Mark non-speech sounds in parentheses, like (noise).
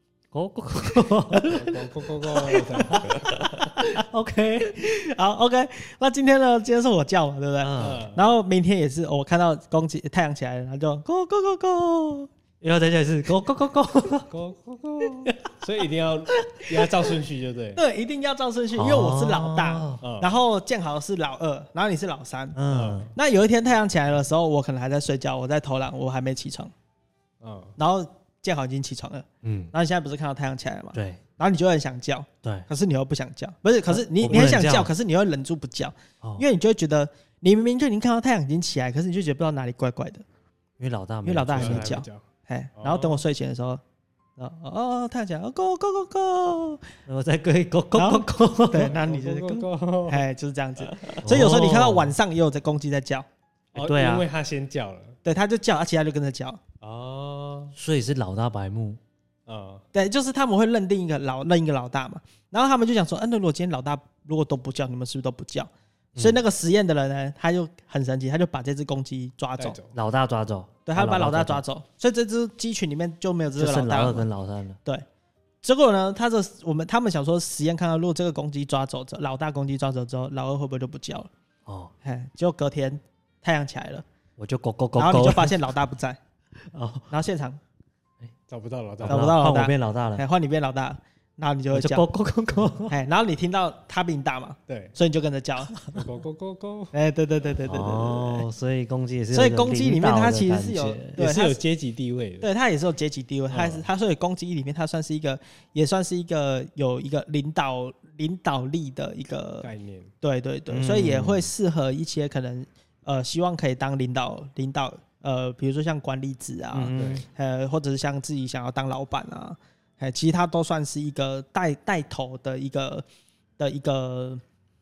狗狗咕咕咕咕咕这样 OK，好，OK，那今天呢？今天是我叫嘛，对不对？啊，嗯然后明天也是，哦我看到公鸡太阳起来了，然后就 go go go go，然后再讲一次狗狗狗狗，咕咕咕，所以一定要要照顺序，对不对？对，一定要照顺序，因为我是老大，哦嗯然后建豪是老二，然后你是老三。嗯，那有一天太阳起来的时候，我可能还在睡觉，我在偷懒，我还没起床，嗯，然后建豪已经起床了，嗯，然后你现在不是看到太阳起来了嘛，对然后你就很想叫，对，可是你又不想叫，不是，可是你哦我不你很能想叫叫，可是你又忍住不叫，哦，因为你就会觉得你明明就已经看到太阳已经起来，可是你就觉得不知道哪里怪怪的。因为老大没有，因为老大还还没没叫叫，哎，然后等我睡醒的时候，哦哦，太阳起来了，go go go 然后再跟一狗狗然后狗狗， go，对，那你哦就是 go，咕，哎，就是这样子。所以有时候你看到哦晚上也有在公鸡在叫，哎哦对啊因为他先叫了，对，它就叫，而且它就跟着叫。哦，所以是老大白目，嗯，对，就是他们会认定一个老认一个老大嘛，然后他们就想说，嗯、那如果今天老大如果都不叫，你们是不是都不叫？所以那个实验的人呢，他就很神奇，他就把这只公鸡抓带走，走，老大抓走，对，他就把老大抓走，走，所以这只鸡群里面就没有这就个剩老大老二了嘛。跟老三了，结果呢，他的我们他们想说实验看到，如果这个公鸡抓走之后，老大公鸡抓走之后，老二会不会就不叫了？哦，哎，结果隔天太阳起来了，我就狗狗狗然后你狗就，发现老大不在，哦，然后现场找不到老大找，不到老大换我变老大了，哎换你变老大，然后你就我会就叫狗，狗狗狗，哎，然后你听到他比你大嘛，对，所以你就跟着 (laughs) 叫，咕咕咕咕，哎，对对 (laughs) 对对对对对哦，所以公鸡也是对，所有以一种公鸡里领面导它的其实感是有觉，对也是它有阶级地位的，对它也是有阶级地位，嗯它也是它所以公鸡里面它算是一个，也算是一个有一个领导领导力的一个，概念，对对对，嗯所以也会适合一些可能呃希望可以当领导领导呃，比如说像管理者啊，嗯对，呃，或者是像自己想要当老板啊，哎，其实他都算是一个带带头的一个的一个，